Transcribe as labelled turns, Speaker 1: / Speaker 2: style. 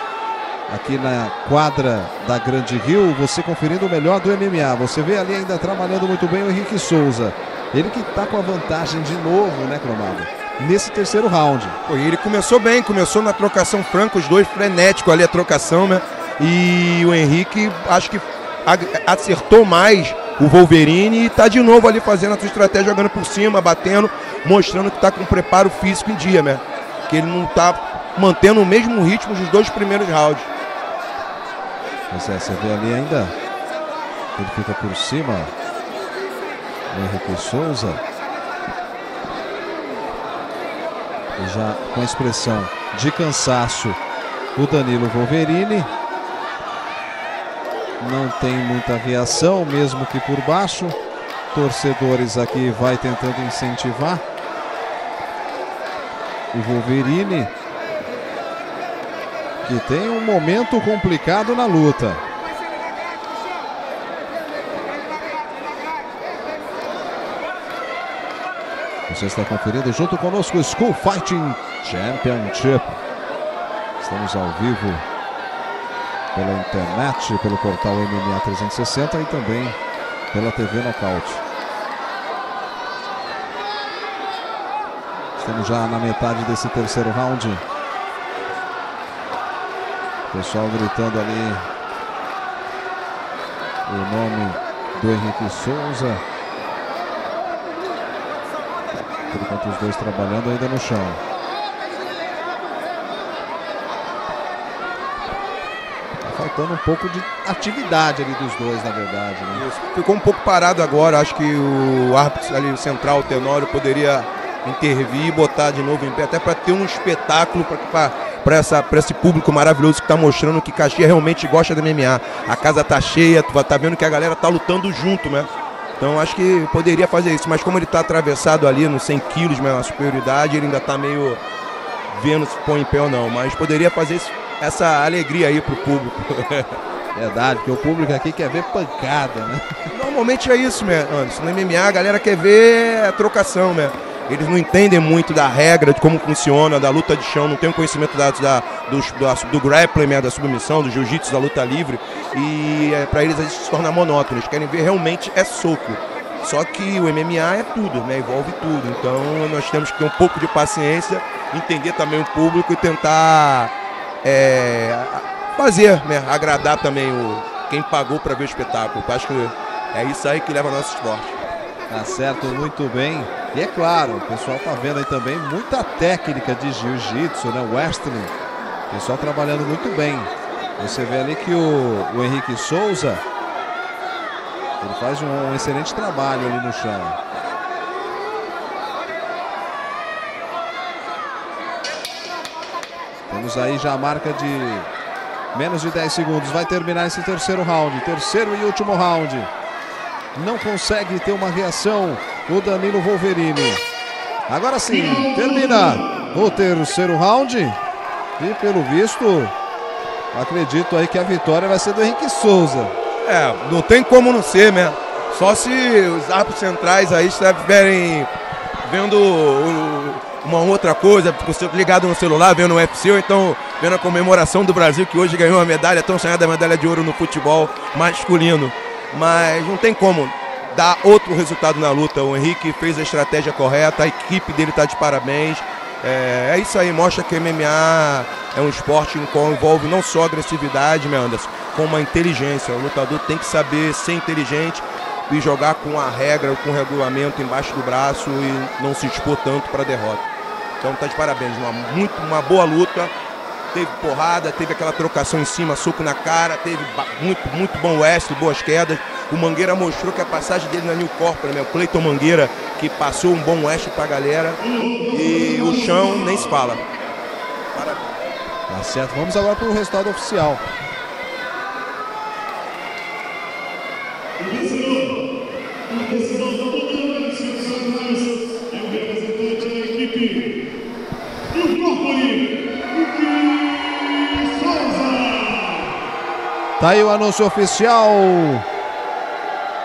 Speaker 1: aqui na quadra da Grande Rio, você conferindo o melhor do MMA. Você vê ali ainda trabalhando muito bem o Henrique Souza. Ele que está com a vantagem de novo, né, Cromado? Nesse terceiro round.
Speaker 2: Pô, ele começou bem, começou na trocação franca, os dois frenéticos ali a trocação, né? E o Henrique acho que acertou mais o Wolverine e está de novo ali fazendo a sua estratégia, jogando por cima, batendo, mostrando que está com preparo físico em dia, né? Que ele não está mantendo o mesmo ritmo dos dois primeiros rounds.
Speaker 1: Pois é, você vê ali ainda. Ele fica por cima. O Henrique Souza. E já com a expressão de cansaço, o Danilo Wolverine. Não tem muita reação, mesmo que por baixo. Torcedores aqui vai tentando incentivar. O Wolverine que tem um momento complicado na luta. Você está conferindo junto conosco o School Fighting Championship. Estamos ao vivo pela internet, pelo portal MMA 360 e também pela TV Nocaute. Estamos já na metade desse terceiro round. Pessoal gritando ali o nome do Henrique Souza. Por enquanto os dois trabalhando ainda no chão. Tá faltando um pouco de atividade ali dos dois, na verdade. Né?
Speaker 2: Isso. Ficou um pouco parado agora. Acho que o árbitro ali, central, o Tenório, poderia intervir e botar de novo em pé, até para ter um espetáculo para para esse público maravilhoso que está mostrando que Caxias realmente gosta do MMA. A casa tá cheia, tu tá vendo que a galera tá lutando junto, né? Então acho que poderia fazer isso, mas como ele está atravessado ali nos 100 quilos, né, na superioridade, ele ainda está meio vendo se põe em pé ou não. Mas poderia fazer isso, essa alegria aí pro público.
Speaker 1: Verdade, porque o público aqui quer ver pancada, né?
Speaker 2: Normalmente é isso, né, Anderson? No MMA a galera quer ver a trocação, né? Eles não entendem muito da regra, de como funciona, da luta de chão, não tem o conhecimento da, da, do, do, grappling, né, da submissão, do jiu-jitsu, da luta livre. E é, para eles isso se torna monótono. Eles querem ver realmente é soco. Só que o MMA é tudo, né? envolve tudo. Então nós temos que ter um pouco de paciência, entender também o público e tentar é, fazer, né? agradar também o, quem pagou para ver o espetáculo. Eu acho que é isso aí que leva nosso esporte.
Speaker 1: Tá certo, muito bem. E é claro, o pessoal tá vendo aí também muita técnica de jiu-jitsu, né? Wrestling. O pessoal trabalhando muito bem. Você vê ali que o, o Henrique Souza ele faz um, um excelente trabalho ali no chão. Temos aí já a marca de menos de 10 segundos. Vai terminar esse terceiro round. Terceiro e último round não consegue ter uma reação o Danilo Wolverine. Agora sim, termina o terceiro round e pelo visto, acredito aí que a vitória vai ser do Henrique Souza.
Speaker 2: É, não tem como não ser, né? Só se os árbitros centrais aí estiverem vendo uma outra coisa, ligado no celular, vendo o UFC, ou então vendo a comemoração do Brasil que hoje ganhou a medalha, tão sonhada medalha de ouro no futebol masculino mas não tem como dar outro resultado na luta. O Henrique fez a estratégia correta, a equipe dele está de parabéns. É, é, isso aí, mostra que MMA é um esporte em qual envolve não só agressividade, meu Anderson, como uma inteligência. O lutador tem que saber ser inteligente e jogar com a regra, com o regulamento embaixo do braço e não se expor tanto para derrota. Então tá de parabéns, uma, muito, uma boa luta teve porrada, teve aquela trocação em cima, soco na cara, teve muito, muito bom West, boas quedas. O Mangueira mostrou que a passagem dele na New Corporate, né? o Cleiton Mangueira, que passou um bom West pra galera. E o chão nem se fala.
Speaker 1: Parabéns. Tá certo, vamos agora para o resultado oficial. Tá aí o anúncio oficial.